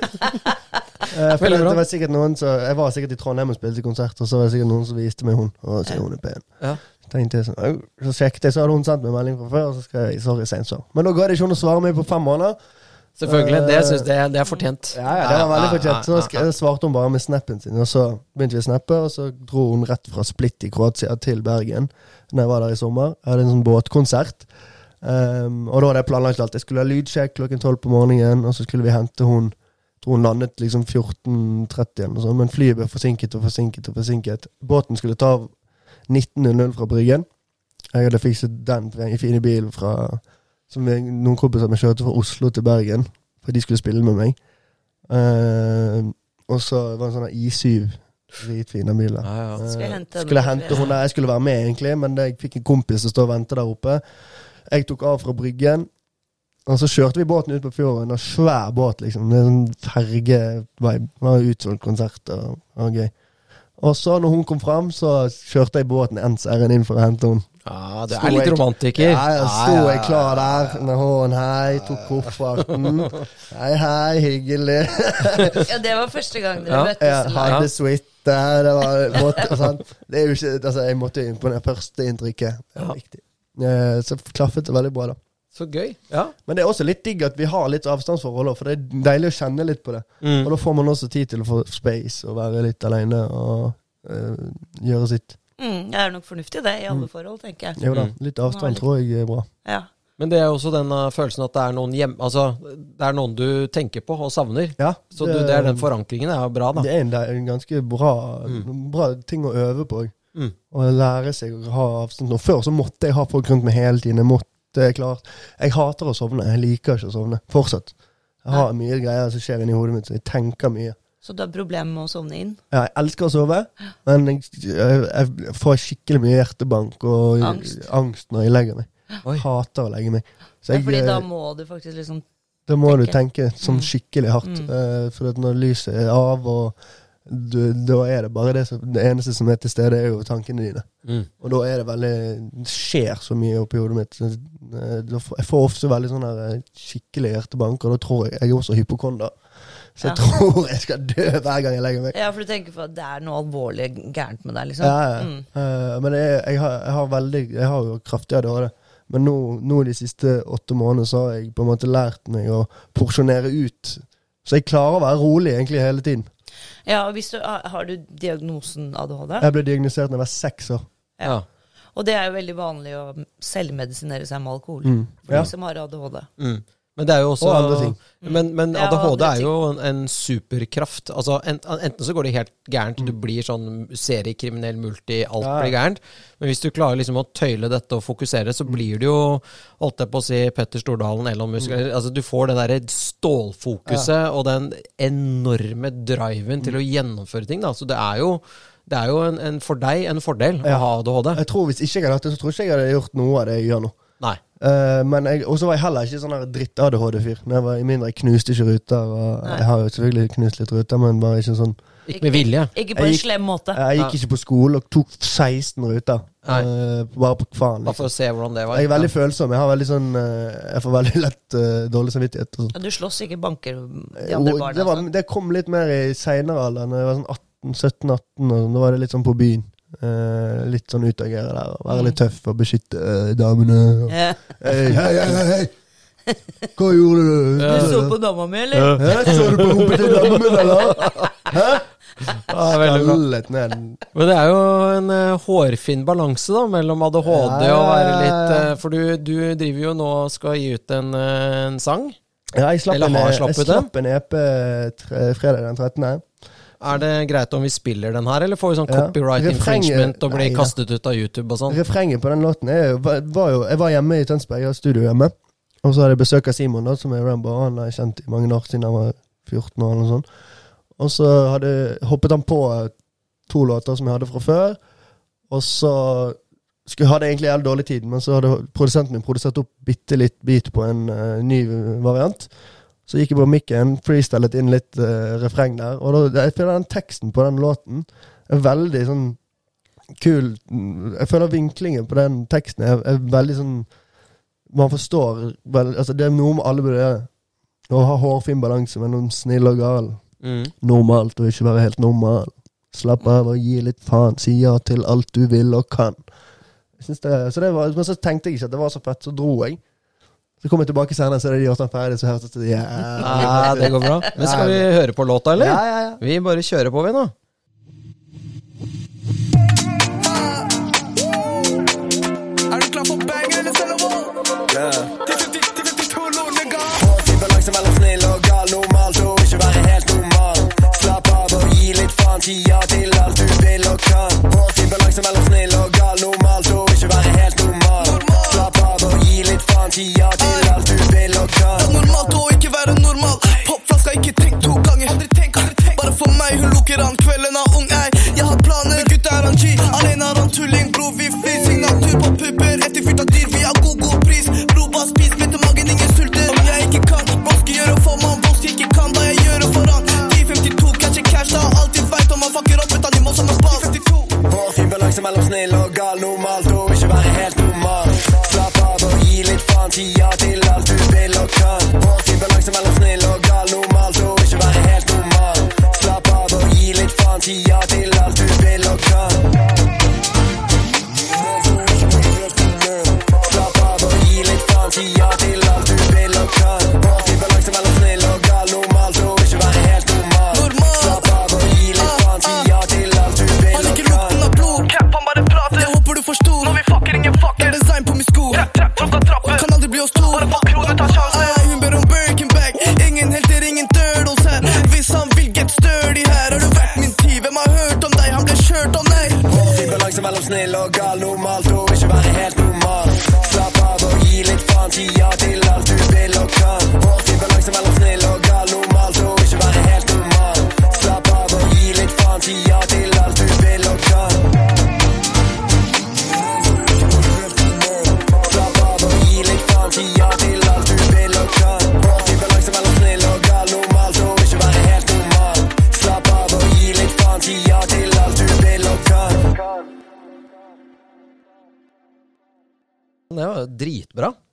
Eh, for Veldig det, bra. det var sikkert noen som, Jeg var sikkert i Trondheim og spilte konsert, og så var det sikkert noen som viste meg hun. Og så hun er pen. Ja. Tenkte jeg sånn, «Au». Så sjekket jeg, så hadde hun sendt meg melding fra før, og så skrev jeg 'sorry, seint svar'. Men da ga det ikke hun å svare meg på fem måneder. Selvfølgelig. Det syns jeg det er fortjent. Eh, Ja, ja, det var veldig fortjent. Så ja, da sk- svarte hun bare med snappen sin, og så begynte vi å snappe, og så dro hun rett fra Split i Kroatia til Bergen Når jeg var der i sommer. Jeg hadde en sånn båtkonsert. Um, og da hadde jeg planlagt alt. Jeg skulle ha lydsjekk klokken tolv på morgenen, og så skulle vi hente hun jeg tror hun landet liksom 14.30 eller noe sånt, men flyet ble forsinket og forsinket og forsinket. Båten skulle ta av 19.00 fra Bryggen. Jeg hadde fikset den til en fin bil fra som jeg, noen kompiser med kjørte fra Oslo til Bergen, for de skulle spille med meg. Eh, og så var det en sånn her I7. Dritfine biler. Eh, ja, ja. Skal jeg hente henne? Skulle jeg hente hun der? Jeg skulle være med, egentlig, men jeg fikk en kompis som står og venter der oppe. Jeg tok av fra bryggen, og så kjørte vi båten ut på fjorden. En svær båt, liksom. Det er sånn ferge-vibe. Det var Utsolgt konsert og, og gøy. Og så, når hun kom fram, så kjørte jeg båten ens ærend inn for å hente henne. Ja, det Sto er litt jeg- romantiker. Ja, ja, sto jeg klar der med hånden hei, tok kofferten. Hei, hei, hyggelig. Ja, det var første gang dere Ja. møttes Jeg live. Ja. hadde suite. Det var måtte, sånn. Det er jo ikke Altså, jeg måtte jo imponere. Førsteinntrykket er Ja. viktig. Eh, Så klaffet det veldig bra, da. Så gøy. Ja. Men det er også litt digg at vi har litt avstandsforhold òg, for det er deilig å kjenne litt på det. Mm. Og da får man også tid til å få space og være litt aleine og eh, gjøre sitt. Mm, det er nok fornuftig, det, i alle forhold, tenker jeg. Jo da, Mm. litt Man har avstand litt- tror jeg er bra. Ja. Men det er jo også den uh, følelsen at det er noen hjem... Altså, det er noen du tenker på og savner. Ja, Så du, det er den forankringen er jo bra, da. Det er en, det er en ganske bra, Mm. bra ting å øve på. Mm. Å lære seg å ha avstand. Og før så måtte jeg ha folk rundt meg hele tiden. Jeg måtte klart. Jeg hater å sovne. Jeg liker ikke å sovne. Fortsatt. Jeg har mye greier som skjer inni hodet mitt, så jeg tenker mye. Så du har problemer med å sovne inn? Ja, Jeg elsker å sove, men jeg, jeg, jeg får skikkelig mye hjertebank og Angst. angst når jeg legger meg. Oi. Hater å legge meg. Så Ja, jeg, fordi da eh, må du faktisk liksom Da må du tenke. tenke sånn Mm. skikkelig hardt. Mm. eh, for at når lyset er av, og du, da er det bare det som Det eneste som er til stede, er jo tankene dine. Mm. Og da er det veldig skjer så mye oppi hodet mitt. Så, eh, da får- jeg får ofte veldig sånn her eh, skikkelig hjertebank, og da tror jeg Jeg er også hypokonder. Så jeg Ja. tror jeg skal dø hver gang jeg legger meg. Ja, for du tenker på at det er noe alvorlig gærent med deg, liksom. Ja, ja. Mm. Eh, men jeg, jeg, har, jeg har veldig Jeg har jo kraftig ADHD. Men nå, nå de siste åtte månedene så har jeg på en måte lært meg å porsjonere ut. Så jeg klarer å være rolig egentlig hele tiden. ja og hvis du, har du diagnosen ADHD? Jeg ble diagnosert da jeg var seks år. Ja. Og det er jo veldig vanlig å selvmedisinere seg med alkohol. Mm. For Ja. de som har ADHD. Mm. Men det er jo også Mm. Og andre ting. Men, men Ja, ADHD andre er jo en, en superkraft. Altså, en, enten så går det helt gærent, du blir sånn seriekriminell multi, alt Mm. Ja, ja. blir gærent. Men hvis du klarer liksom å tøyle dette og fokusere, så blir du jo, holdt jeg på å si, Petter Stordalen, Elon Musk Mm. eller- Altså, du får det derre stålfokuset og den enorme driven Mm. til å gjennomføre ting, da. Så det er jo, det er jo en, en, for deg en fordel Ja. å ha ADHD. Jeg tror Hvis ikke jeg hadde hatt det, så tror ikke jeg hadde gjort noe av det jeg gjør nå. Nei. Eh, men jeg, og så var jeg heller ikke sånn her dritt-ADHD-fyr. Når Jeg var i mindre, jeg knuste ikke ruter. Og Nei. jeg har jo selvfølgelig knust litt ruter, men bare ikke sånn Ikke med vilje. Ikke på en Jeg gikk- slem måte. Jeg gikk ikke på skole og tok 16 ruter. Nei. Eh, bare på faen. Bare for å se hvordan det var. Jeg er veldig følsom. Jeg har veldig sånn eh, Jeg får veldig lett eh, dårlig samvittighet. Og sånn. Ja, du slåss ikke banker de andre Og barna. det, var, altså. det kom litt mer i seinere alder, når jeg var sånn 18-17-18. og sånn, Da var det litt sånn på byen. Eh, litt sånn utagere der. og Være litt tøff og beskytte eh, damene. og- Ja. Hei, hei, hei, hei! Hva gjorde du? Du så på dama mi, eller? Hæ, så du på rumpa til damen min, eller? Ja, det er veldig bra. Skallet ned. Men det er jo en eh, hårfin balanse da, mellom ADHD Ja, og ja, være ja, litt ja. eh, For du, du driver jo nå og skal gi ut en, eh, en sang. Ja, jeg slapp, Eller en, E har jeg slappet det? slapp en EP tre, fredag den 13. Er det greit om vi spiller den her, eller får vi sånn Ja. copyright Refrenget- infringement og blir Nei, ja. kastet ut av YouTube og sånn? Refrenget på den låten er jo, var, var jo Jeg var hjemme i Tønsberg, jeg har studio hjemme. Og så hadde jeg besøk av Simon, da, som er Rambo. Han har jeg kjent i mange år siden han var 14 år. eller noe sånt. Og så hadde, hoppet han på to låter som jeg hadde fra før. Og så skulle, hadde jeg egentlig jævlig dårlig tid, men så hadde produsenten min produsert opp bitte litt beat på en eh, ny variant. Så gikk jeg på mikken, freestylet inn litt eh, refreng der. Og da, jeg føler den teksten på den låten er veldig sånn kul Jeg føler vinklingen på den teksten er, er veldig sånn Man forstår vel, altså Det er noe med alle burde gjøre. Å ha hårfin balanse mellom snill og gal. Mm. Normalt og ikke være helt normal. Slapp av og gi litt faen. Si ja til alt du vil og kan. Jeg synes det, så det var, men så tenkte jeg ikke at det var så fett, så dro jeg. Så kom jeg tilbake senere, så er det de åtte ferdig, så hørtes det Ja, det jævlig går bra. Men skal vi høre på låta, Ja, eller? ja, ja. Vi bare kjører på, vi, nå. Er du klar for bang eller cello-wall? Hårfin balanse mellom snill og gal normalt og ikke være helt normal. Slapp av og gi litt faen, si ja til alt du vil og kan. Hårfin balanse mellom snill og gal normalt og ikke være helt normal. Slapp av og gi litt faen, si ja til alt du vil og kan. Normalt å ikke være normal. Popflaska, ikke tenk to ganger. Aldri tenk, aldri tenk. Bare for meg, hun lukker han kvelden av ung ei. Jeg har planer, men gutta er han G. Alene er han tulling, bro. Vi flyr signatur på pupper. Etterfylt av dyr, vi har god, god pris. Bro, bare spis, vet du magen, ingen sulter. Om jeg ikke kan, hva skal jeg gjøre for mann? Hva skal jeg ikke kan, da jeg gjør det for han? 1052, catcher cash, da han alltid veit om han fucker opp, vet han i mål som en spall. 1052. Hårfin balanse mellom snill og gal normalt og ikke være helt normal. Slapp av og gi litt faen, si ja til alt du vil og kan. Hårfin balanse mellom snill og gal normalt og ikke være helt normal. Slapp av og gi litt faen, si ja til alt du vil og kan. Slapp av og gi litt faen, si ja til alt du vil og kan. Hårfin balanse mellom snill og gal normalt og ikke være helt normal. Normal. Slapp av og gi litt faen, si ja til alt du Han vil liker og kan. lukten av blod. Cap, han bare prater. Jeg håper du forsto. Når vi fucker, ingen fucker. Design på min sko. Trapp, trapp, trapp, trapp. Kan aldri bli oss to. Bare få kroner, ta sjansen. Ei, hun ber om Birkenbag. Ingen helter, ingen turtles her. Hvis han vil get sturdy her, har du vært min tid. Hvem har hørt om deg? Han ble kjørt om, nei. Fin balanse mellom snill og gal normalt og ikke være helt normal. Slapp av og gi litt faen, si ja til alt du vil og kan. Fin balanse mellom snill og gal normalt og ikke være helt normal. Slapp av og gi litt faen, si ja til alt du vil og kan. Slapp av og gi litt faen, si ja til alt du vil og kan. Fin balanse mellom snill og gal normalt og ikke være helt normal. Slapp av og gi litt faen, si ja til alt du vil og kan. Det var jo dritbra.